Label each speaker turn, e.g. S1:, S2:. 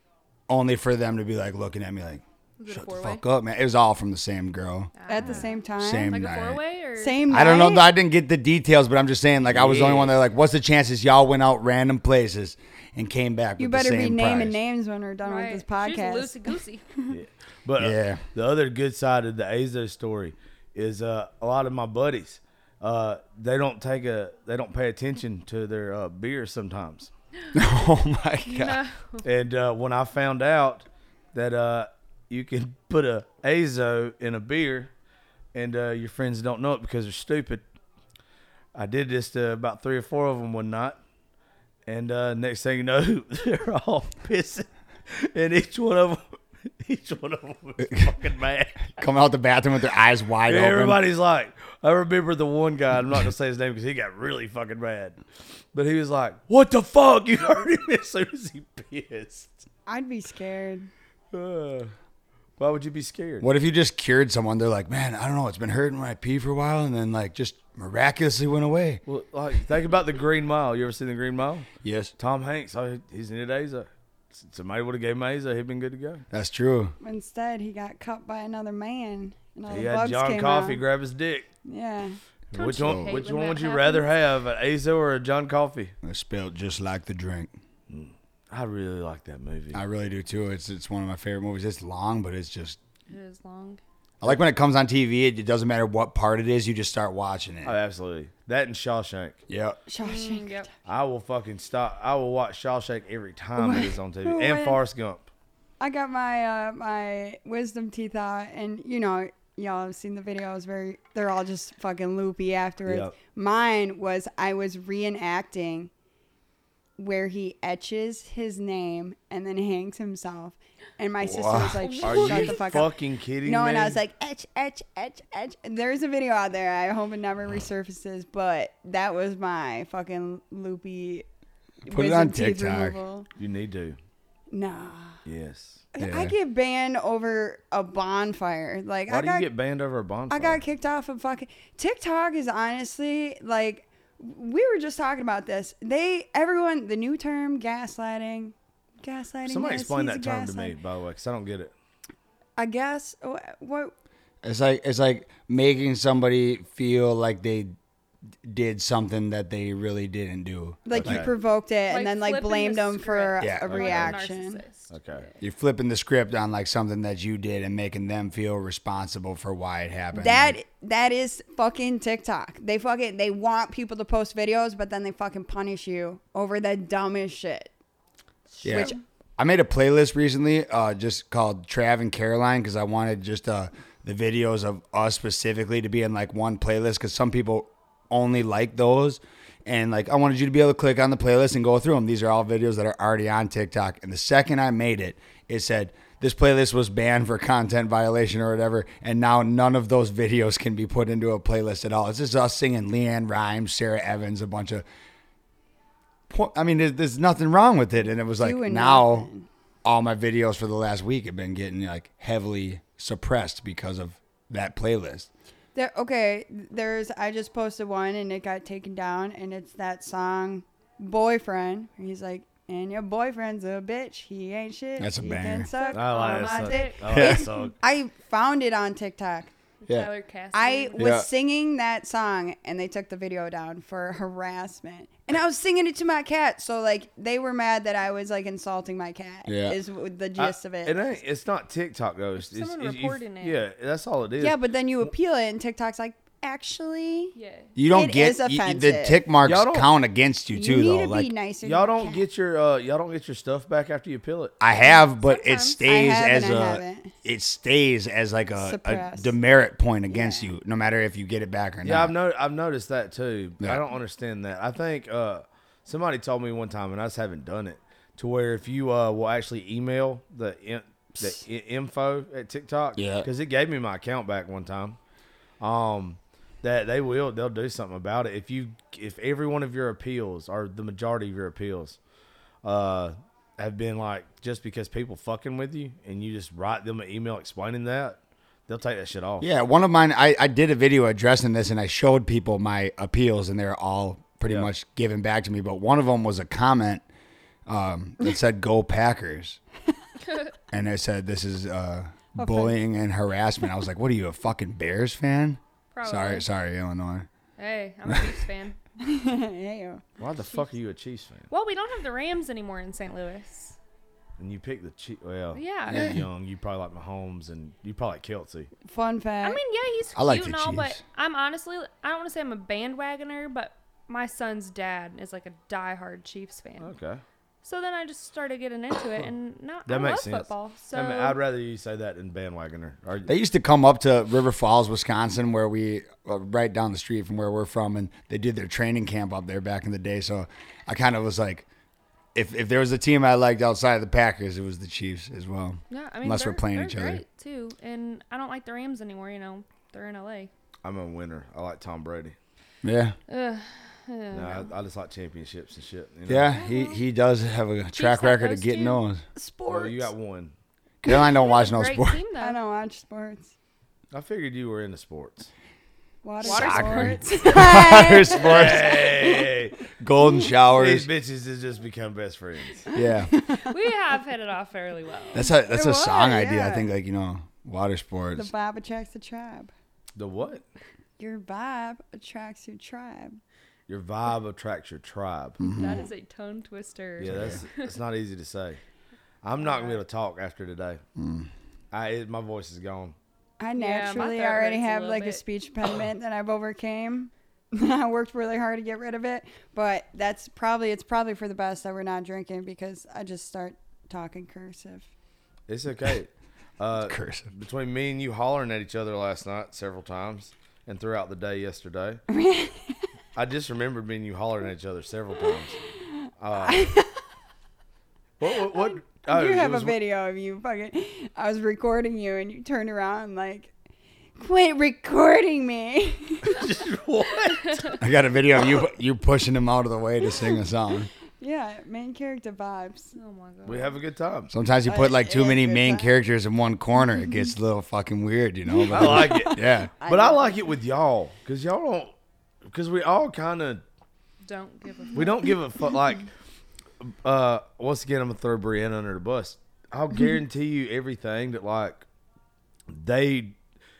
S1: Only for them to be like looking at me like,
S2: Is it a
S1: "Shut the
S2: four-way?
S1: fuck up, man!" It was all from the same girl.
S3: At the same time.
S1: Same
S2: Like
S1: night.
S2: a four way or
S3: Same.
S1: I don't know.
S3: night?
S1: though, I didn't get the details, but I'm just saying, like, I was the only one that, like, what's the chances y'all went out random places and came back?
S3: You
S1: with
S3: better
S1: the
S3: be
S1: same
S3: naming
S1: prize?
S3: names when we're done with this podcast.
S2: She's loosey goosey.
S4: But uh,
S1: Yeah.
S4: the other good side of the Azo story is uh, a lot of my buddies, uh, they don't take a they don't pay attention to their uh, beer sometimes.
S1: oh my god!
S4: And uh, when I found out that uh, you can put a azo in a beer, and uh, your friends don't know it because they're stupid, I did this to about three or four of them one night, and uh, next thing you know, they're all pissing, and each one of them, each one of them was fucking mad.
S1: Coming out the bathroom with their eyes wide open.
S4: Everybody's like, I remember the one guy. I'm not gonna say his name because he got really fucking mad, but he was like, "What the fuck? You heard him as soon as he pissed."
S3: I'd be scared.
S4: Uh, why would you be scared?
S1: What if you just cured someone? They're like, man, I don't know. It's been hurting my pee for a while, and then like just miraculously went away.
S4: Well, like, think about the Green Mile. You ever seen the Green Mile?
S1: Yes,
S4: Tom Hanks. Oh, he's in it. Aza. Somebody would have gave him Aza. He'd been good to go.
S1: that's true.
S3: Instead, he got cut by another man, and all
S4: He
S3: the
S4: had
S3: bugs
S4: John
S3: came
S4: Coffee
S3: out.
S4: grab his dick.
S3: yeah,
S2: Mm, Don't
S4: which
S2: you
S4: one?
S2: hate
S4: Which
S2: when
S4: one
S2: that
S4: would you rather have, an Aza or a John Coffee?
S1: It's spelled just like the drink.
S4: I really like that movie.
S1: I really do too. It's it's one of my favorite movies. It's long, but it's just.
S2: It is long.
S1: I like when it comes on TV. It, it doesn't matter what part it is. You just start watching
S4: Oh,
S1: it.
S4: absolutely. That and Shawshank.
S1: Yep.
S3: Shawshank.
S2: Mm, yep.
S4: I will fucking stop. I will watch Shawshank every time it is on TV.
S3: When-
S4: And Forrest Gump.
S3: I got my uh, my wisdom teeth out, and you know, y'all have seen the videos where they're all just fucking loopy afterwards.
S4: Yep.
S3: Mine was I was reenacting where he etches his name and then hangs himself, and my sister was like,
S4: Are
S3: "Shut
S4: you
S3: the fuck up."
S4: fucking kidding
S3: No,
S4: me?
S3: and I was like, etch, etch, etch, etch. There's a video out there. I hope it never resurfaces, but that was my fucking loopy.
S1: Put it
S3: wisdom
S1: on
S3: teeth
S1: TikTok.
S3: removal.
S4: you need to.
S3: Nah.
S4: Yes.
S3: I
S1: Yeah.
S3: get banned over a bonfire. Like
S4: Why
S3: I
S4: do
S3: got
S4: you get banned over a bonfire?
S3: I got kicked off of fucking TikTok is honestly like we were just talking about this. They everyone the new term gaslighting. Gaslighting.
S4: Somebody
S3: this,
S4: explain
S3: he's
S4: that
S3: a
S4: term to me,
S3: gaslight-
S4: by the way, because I don't get it.
S3: I guess wh- what
S1: It's like it's like making somebody feel like they did something that they really didn't do.
S3: Like you
S4: Okay.
S3: provoked it
S2: Like
S3: and then like
S2: flipping the
S3: blamed them for
S2: script
S1: Yeah,
S3: a
S1: okay.
S3: reaction.
S2: narcissist.
S4: Okay.
S1: You're flipping the script on like something that you did and making them feel responsible for why it happened.
S3: That that is fucking TikTok. They fucking they want people to post videos, but then they fucking punish you over the dumbest shit.
S1: Yeah. I made a playlist recently, uh, just called Trav and Caroline, because I wanted just uh, the videos of us specifically to be in like one playlist, because some people only like those, and like I wanted you to be able to click on the playlist and go through them. These are all videos that are already on TikTok, and the second I made it, it said this playlist was banned for content violation or whatever, and now none of those videos can be put into a playlist at all. It's just us singing Leanne Rhymes, Sarah Evans, a bunch of. po- I mean, there's, there's nothing wrong with it, and it was like
S3: Doing
S1: now
S3: nothing.
S1: all my videos for the last week have been getting like heavily suppressed because of that playlist.
S3: There, okay, there's. I just posted one and it got taken down, and it's that song, "Boyfriend." He's like, "And your boyfriend's a bitch. He ain't shit.
S1: That's a
S3: he
S1: banger.
S3: Can suck
S2: I
S3: on
S2: like
S3: my
S2: that song.
S3: dick."
S2: I like
S1: that
S3: It's- I found it on TikTok.
S1: Yeah.
S2: Tyler Cassidy.
S3: I was
S1: Yeah.
S3: singing that song and they took the video down for harassment. And I was singing it to my cat, so like they were mad that I was like insulting my cat.
S1: Yeah.
S3: is w- the gist of it.
S4: It ain't. It's not TikTok though. It's, it's,
S2: someone
S4: it's- you-
S2: reporting it.
S4: Yeah, that's all it is.
S3: Yeah, but then you appeal it, and TikTok's like, actually,
S2: yeah.
S1: You don't
S3: It
S1: get
S3: is
S1: you- you- the
S3: offensive.
S1: tick marks
S4: Y'all don't-
S1: count against you
S3: you
S1: too,
S3: need
S1: though.
S3: to
S1: Like
S3: be nicer. to
S4: y'all
S3: your
S4: don't
S3: cat.
S4: get your uh, y'all don't get your stuff back after you peel it.
S1: I have, but
S2: Sometimes.
S1: it
S2: I
S1: stays
S3: have
S1: as
S3: and I
S1: a
S3: haven't.
S1: it stays as like a, a
S3: Suppressed.
S1: demerit point against you, no matter if you get it back or not.
S4: Yeah, I've no, I've noticed that too.
S1: Yeah.
S4: I don't understand that. I think uh, somebody told me one time, and I just haven't done it, to where if you uh, will actually email the in, the i- info at TikTok,
S1: Yeah.
S4: because it gave me my account back one time. Um, that they will, they'll do something about it if you if every one of your appeals or the majority of your appeals, uh, have been like just because people fucking with you and you just write them an email explaining that, they'll take that shit off.
S1: Yeah, one of mine. I, I did a video addressing this, and I showed people my appeals, and they're all pretty
S4: Yeah.
S1: much given back to me. But one of them was a comment um, that said "Go Packers," and I said, "This is uh, bullying and harassment." I was like, "What are you, a fucking Bears fan?"
S2: Probably.
S1: Sorry, sorry, Illinois.
S2: Hey, I'm a Chiefs fan.
S3: Yeah, you-
S4: Why the fuck are you a Chiefs fan?
S2: Well, we don't have the Rams anymore in St. Louis.
S4: And you pick the cheap. Well,
S2: Yeah.
S4: You're young. You probably like Mahomes, and you probably like Kelsey.
S3: Fun fact.
S2: I mean, yeah, he's cute
S1: I like
S2: and
S1: the
S2: all, but
S1: Chiefs.
S2: I'm honestly, I don't want to say I'm a bandwagoner, but my son's dad is like a diehard Chiefs fan.
S4: Okay,
S2: So then I just started getting into it, and now
S4: that
S2: I
S4: makes
S2: love
S4: sense.
S2: football. So
S4: I mean, I'd rather you say that than bandwagoner. Or,
S1: They used to come up to River Falls, Wisconsin, where we uh, right down the street from where we're from, and they did their training camp up there back in the day. So I kind of was like, if if there was a team I liked outside of the Packers, it was the Chiefs as well.
S2: yeah, I mean,
S1: unless we're
S2: they're-
S1: playing
S2: they're
S1: each other.
S2: great, too. And I don't like the Rams anymore. You know, they're in LA.
S4: I'm a winner. I like Tom Brady.
S1: Yeah,
S4: No, I, I just like championships and shit. You know?
S1: yeah, he he does have a track
S2: like
S1: record of
S2: those
S1: getting
S2: two.
S1: those.
S3: sports.
S4: Well, you got one.
S1: Caroline don't watch no
S2: Great
S1: sports.
S2: team, though.
S3: I don't watch sports.
S4: I figured you were into sports.
S3: Water,
S2: Water
S3: sports.
S1: Water sports,
S4: Hey,
S1: golden
S4: these
S1: showers.
S4: bitches has just become best friends.
S1: Yeah,
S2: we have hit it off fairly well.
S1: that's a that's
S3: It
S1: a
S3: was,
S1: song idea. I
S3: yeah.
S1: think like you know, water sports.
S3: the vibe attracts the tribe.
S4: The what?
S3: Your vibe attracts your tribe.
S4: Your vibe attracts your tribe.
S1: Mm-hmm.
S2: That is a tongue twister.
S4: Mm. Yeah, that's it's not easy to say. I'm not gonna be able to talk after today. I it, my voice is gone.
S3: I
S2: my
S3: naturally
S2: throat
S3: already
S2: hurts a
S3: have
S2: little
S3: like a
S2: bit.
S3: speech impediment that I've overcame. I worked really hard to get rid of it, but that's probably it's probably for the best that we're not drinking because I just start talking cursive.
S4: It's okay. Uh,
S1: Cursive.
S4: between me and you hollering at each other last night several times and throughout the day yesterday. I just remembered me and you hollering at each other several times. Uh, what? What? what
S3: I
S4: oh,
S3: do
S4: it
S3: have a
S4: was-
S3: video of you fucking. I was recording you and you turned around and like, quit recording me.
S4: what?
S1: I got a video of you you pushing him out of the way to sing a song.
S3: yeah, main character vibes.
S2: Oh my god.
S4: We have a good time.
S1: Sometimes you
S3: Uh,
S1: put like too
S3: yeah,
S1: many
S3: good
S1: main
S3: time.
S1: characters in one corner. It gets a little fucking weird, you know.
S4: I like it,
S1: yeah,
S4: but I like it with y'all because y'all don't because we all kind of
S2: Don't give a.
S4: We don't give a fuck. Like, uh, once again, I'm gonna throw Brianna under the bus. I'll guarantee you everything that like they